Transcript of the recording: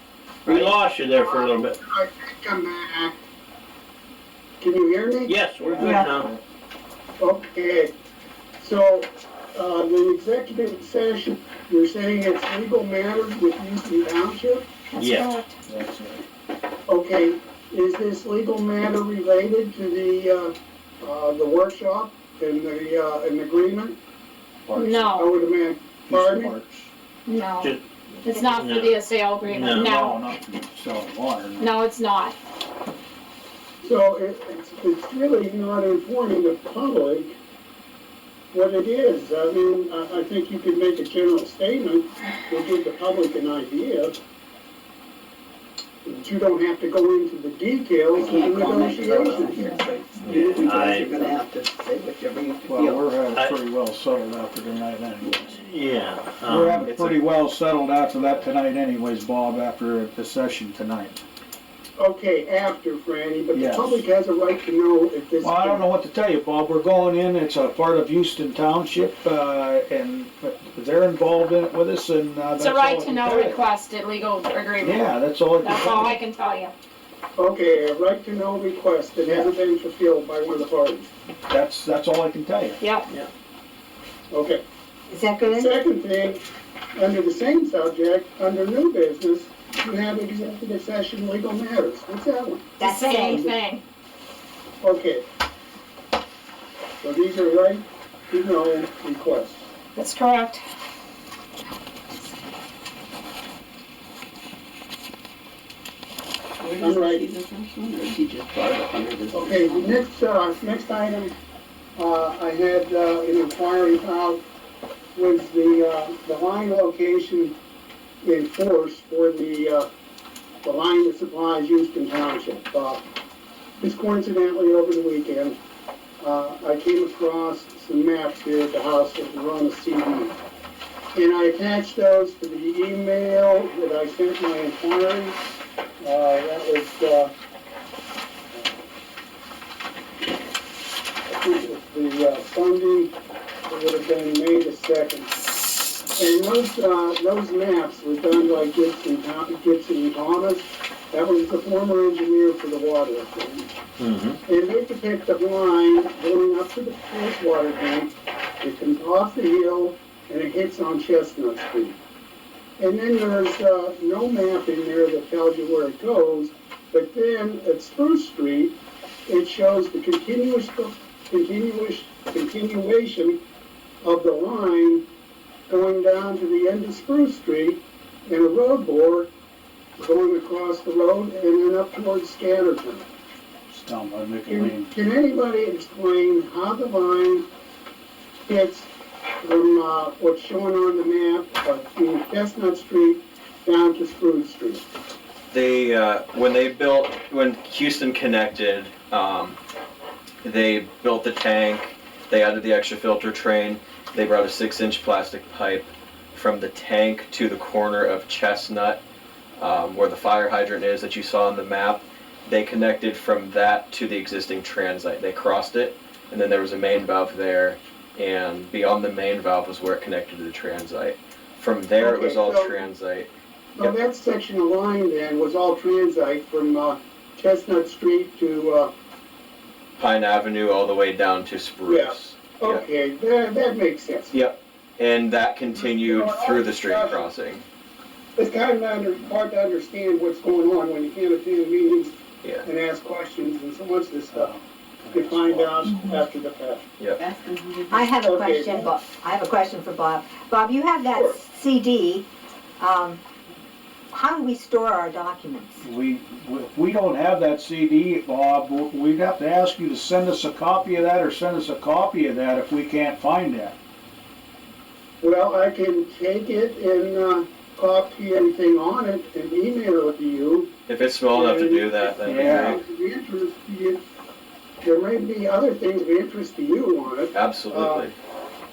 We lost you there for a little bit. I think I'm back. Can you hear me? Yes, we're good Yeah. now. Okay, so, uh, the executive session, you're saying it's legal matters with Houston Township? Yes. That's right. Okay, is this legal matter related to the, uh, uh, the workshop and the, uh, and the agreement? March. I No, would imagine, pardon? March. no, Just- it's not for the sale agreement, No, no, not for selling water. no. no, it's not. So it, it's, it's really not informing the public what it is. I mean, I, I think you could make a general statement, to give the public an idea. But you don't have to go into the we details of the can't comment on negotiations. hearsay. Yeah, I, You're gonna have to say what you're bringing to Well, deal. we're having I- pretty well settled after tonight anyways. yeah. um, We're having it's a- pretty well settled after that tonight anyways, Bob, after the session tonight. Okay, after, Franny, but the Yes. public has a right to know if this. Well, I don't know what to tell you, Bob. We're going in, it's a part of Houston Township, uh, and they're involved in it with us and, uh, It's that's a all. right I to can know tell you. request at legal agreement, Yeah, that's all. I can that's tell all you. I can tell you. Okay, a right to know request that hasn't been fulfilled by one of the parties. That's, that's all I can tell you. Yep, Okay. Is that good? Second thing, under the same subject, under new business, you have executive session legal matters. What's that one? the That's same it. thing. Okay. So these are right, you know, requests. That's correct. Where I'm does right. he see the first one, or is he just brought it up under this? Okay, the next, uh, next item, uh, I had, uh, an inquiry about was the, uh, the line location in force for the, uh, the line that supplies Houston Township. Uh, Just coincidentally, over the weekend, uh, I came across some maps here at the house that were on the CD. And I attached those to the email that I sent my inquiry. Uh, that was, uh, I think it was the uh, funding, it would have been May the second. And those, uh, those maps were done by Gibson, Thom- Gibson Thomas. That was the former engineer for the water authority. Mhm. And they depict the line going up to the first water tank. It comes off the hill and it hits on Chestnut Street. And then there's, uh, no map in there that tells you where it goes, but then at Spruce Street, it shows the continuous, continuous, continuation of the line going down to the end of Spruce Street and a road bore going across the road and then up towards Scatterton. Just tell them I'm making Mm. Can, can anybody explain how the line gets from, uh, what's shown on the map of the Chestnut Street down to Spruce Street? They uh, when they built when Houston connected, um, they built the tank. They added the extra filter train. They brought a six-inch plastic pipe from the tank to the corner of Chestnut, um, where the fire hydrant is that you saw on the map. They connected from that to the existing transite. They crossed it, and then there was a main valve there, and beyond the main valve was where it connected to the transite. From there, it was Okay, all so- transite. Now, that section of line then was all transite from, uh, Chestnut Street to, uh, Pine Avenue all the way down to Spruce. Yeah. okay, that, that makes sense. Yep. And that continued through the stream crossing. It's kind of under, hard to understand what's going on when you can't attend meetings Yeah. and ask questions and so much of this stuff. You Good find out after the fact. Ask him who did I have a Okay. question, Bob, I have a question for Bob. Bob, you have that Sure. CD, um, how do we store our documents? We, we- if we don't have that CD, Bob, we'd have to ask you to send us a copy of that or send us a copy of that if we can't find that. Well, I can take it and, uh, copy everything on it and email it to you. If it's small enough to do that, then Yeah. If it's of interest to you, there may be other things of interest to you on it. uh, absolutely.